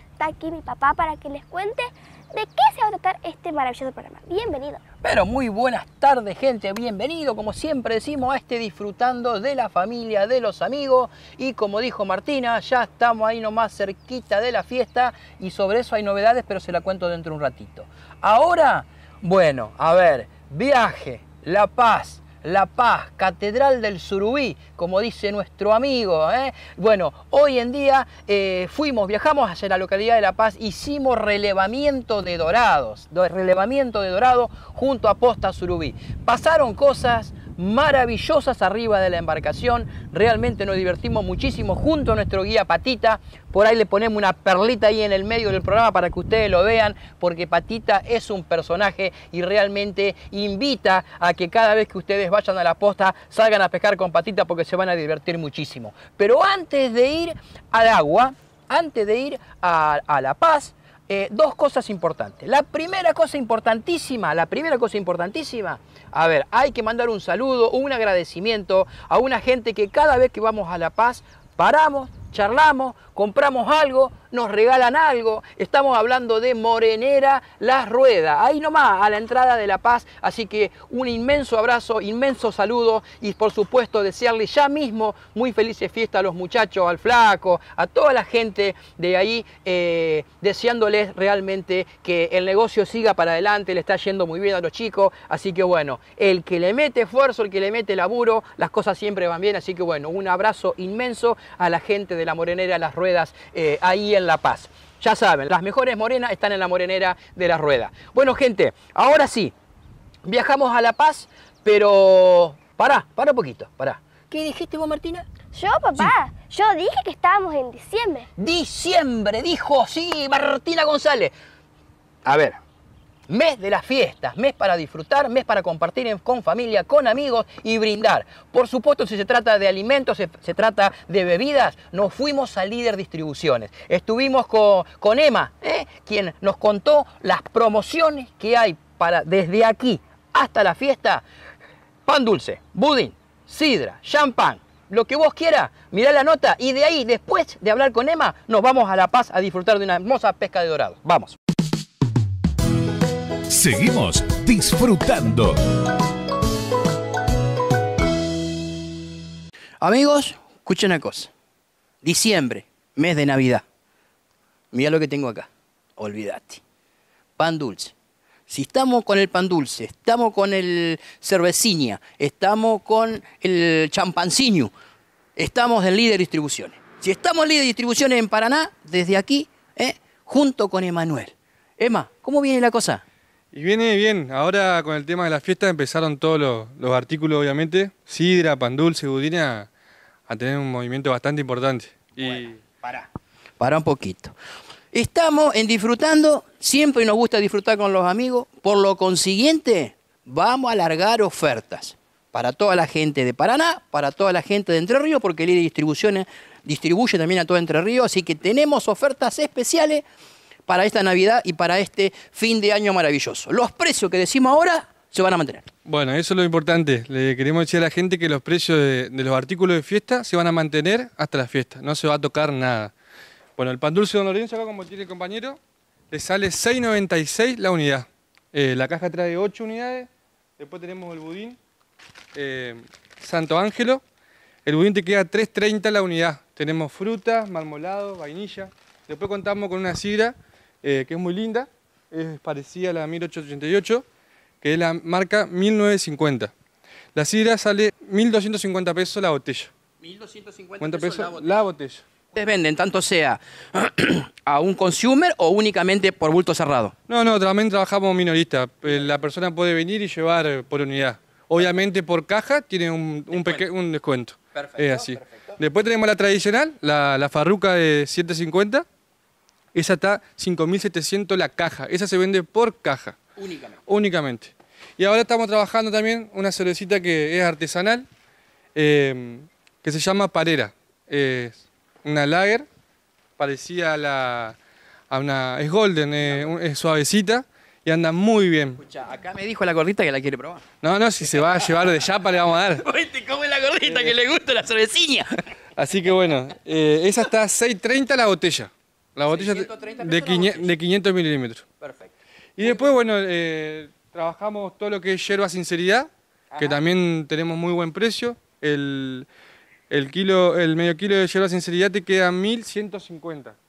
está aquí mi papá para que les cuente de qué se va a tratar este maravilloso programa. Bienvenido. Pero muy buenas tardes, gente. Bienvenido, como siempre decimos, a este disfrutando de la familia, de los amigos. Y como dijo Martina, ya estamos ahí nomás cerquita de la fiesta. Y sobre eso hay novedades, pero se la cuento dentro de un ratito. Ahora, bueno, a ver, viaje, La Paz, la Paz, Catedral del Surubí, como dice nuestro amigo. ¿eh? Bueno, hoy en día eh, fuimos, viajamos hacia la localidad de La Paz, hicimos relevamiento de dorados, relevamiento de dorado junto a Posta Surubí. Pasaron cosas maravillosas arriba de la embarcación. Realmente nos divertimos muchísimo junto a nuestro guía Patita. Por ahí le ponemos una perlita ahí en el medio del programa para que ustedes lo vean, porque Patita es un personaje y realmente invita a que cada vez que ustedes vayan a la posta salgan a pescar con Patita porque se van a divertir muchísimo. Pero antes de ir al agua, antes de ir a, a La Paz, eh, dos cosas importantes. La primera cosa importantísima, la primera cosa importantísima, a ver, hay que mandar un saludo, un agradecimiento a una gente que cada vez que vamos a La Paz paramos, charlamos, compramos algo, nos regalan algo. Estamos hablando de Morenera Las Ruedas, ahí nomás, a la entrada de La Paz. Así que un inmenso abrazo, inmenso saludo y por supuesto desearle ya mismo muy felices fiestas a los muchachos, al flaco, a toda la gente de ahí, eh, deseándoles realmente que el negocio siga para adelante, le está yendo muy bien a los chicos. Así que bueno, el que le mete esfuerzo, el que le mete laburo, las cosas siempre van bien. Así que bueno, un abrazo inmenso a la gente de la Morenera Las Ruedas eh, ahí en la Paz. Ya saben, las mejores morenas están en la morenera de la rueda. Bueno, gente, ahora sí, viajamos a La Paz, pero... Pará, pará un poquito, pará. ¿Qué dijiste vos, Martina? Yo, papá, yo dije que estábamos en diciembre. Diciembre, dijo, sí, Martina González. A ver, Mes de las fiestas, mes para disfrutar, mes para compartir con familia, con amigos y brindar. Por supuesto, si se trata de alimentos, se, trata de bebidas, nos fuimos a Líder Distribuciones. Estuvimos con, Emma, ¿eh? quien nos contó las promociones que hay para desde aquí hasta la fiesta. Pan dulce, budín, sidra, champán, lo que vos quieras, mirá la nota y de ahí, después de hablar con Emma, nos vamos a La Paz a disfrutar de una hermosa pesca de dorado. Vamos. Seguimos disfrutando. Amigos, escuchen una cosa. Diciembre, mes de Navidad. Mira lo que tengo acá. Olvídate. Pan dulce. Si estamos con el pan dulce, estamos con el cervecinia, estamos con el champanciño, estamos en líder distribuciones. Si estamos en líder distribuciones en Paraná, desde aquí, ¿eh? junto con Emanuel. Emma, ¿cómo viene la cosa? Y viene bien, ahora con el tema de la fiesta empezaron todos los, artículos, obviamente, sidra, pan dulce, budina, a tener un movimiento bastante importante. Y... para, para un poquito. Estamos en disfrutando, siempre nos gusta disfrutar con los amigos, por lo consiguiente, vamos a alargar ofertas para toda la gente de Paraná, para toda la gente de Entre Ríos, porque Líder Distribuciones distribuye también a todo Entre Ríos, así que tenemos ofertas especiales para esta Navidad y para este fin de año maravilloso. Los precios que decimos ahora se van a mantener. Bueno, eso es lo importante. Le queremos decir a la gente que los precios de, los artículos de fiesta se van a mantener hasta la fiesta. No se va a tocar nada. Bueno, el pan dulce Don Lorenzo, acá como tiene el compañero, le sale 6.96 la unidad. Eh, la caja trae 8 unidades. Después tenemos el budín eh, Santo Ángelo. El budín te queda 3.30 la unidad. Tenemos fruta, marmolado, vainilla. Después contamos con una sidra eh, que es muy linda, es parecida a la 1888, que es la marca 1950. La sidra sale 1.250 pesos la botella. 1.250 50 pesos la la botella. botella. ¿Ustedes venden tanto sea a un consumer o únicamente por bulto cerrado? No, no, también trabajamos minorista. Eh, La persona puede venir y llevar por unidad. Obviamente por caja tiene un, un, descuento. Perfecto, Es así. perfecto. Después tenemos la tradicional, la, la farruca de 750. Esa está 5.700 la caja. Esa se vende por caja, Únicamente. únicamente. Y ahora estamos trabajando también una cervecita que es artesanal, eh, que se llama Parera. Es una lager, parecida a la... A una, es golden, eh, es suavecita y anda muy bien. Escucha, acá me dijo la gordita que la quiere probar. No, no, si se va a llevar de chapa le vamos a dar. ¿Viste cómo es la gordita que le gusta la cervecilla? Así que bueno, eh, esa está a 6.30 la botella. La botella 630 de, pesos la quiñe- botella. de 500 milímetros. Perfecto. Y después, bueno, eh, trabajamos todo lo que es yerba sinceridad, que también tenemos muy buen precio. El, el, kilo, el medio kilo de yerba sinceridad te queda 1.150.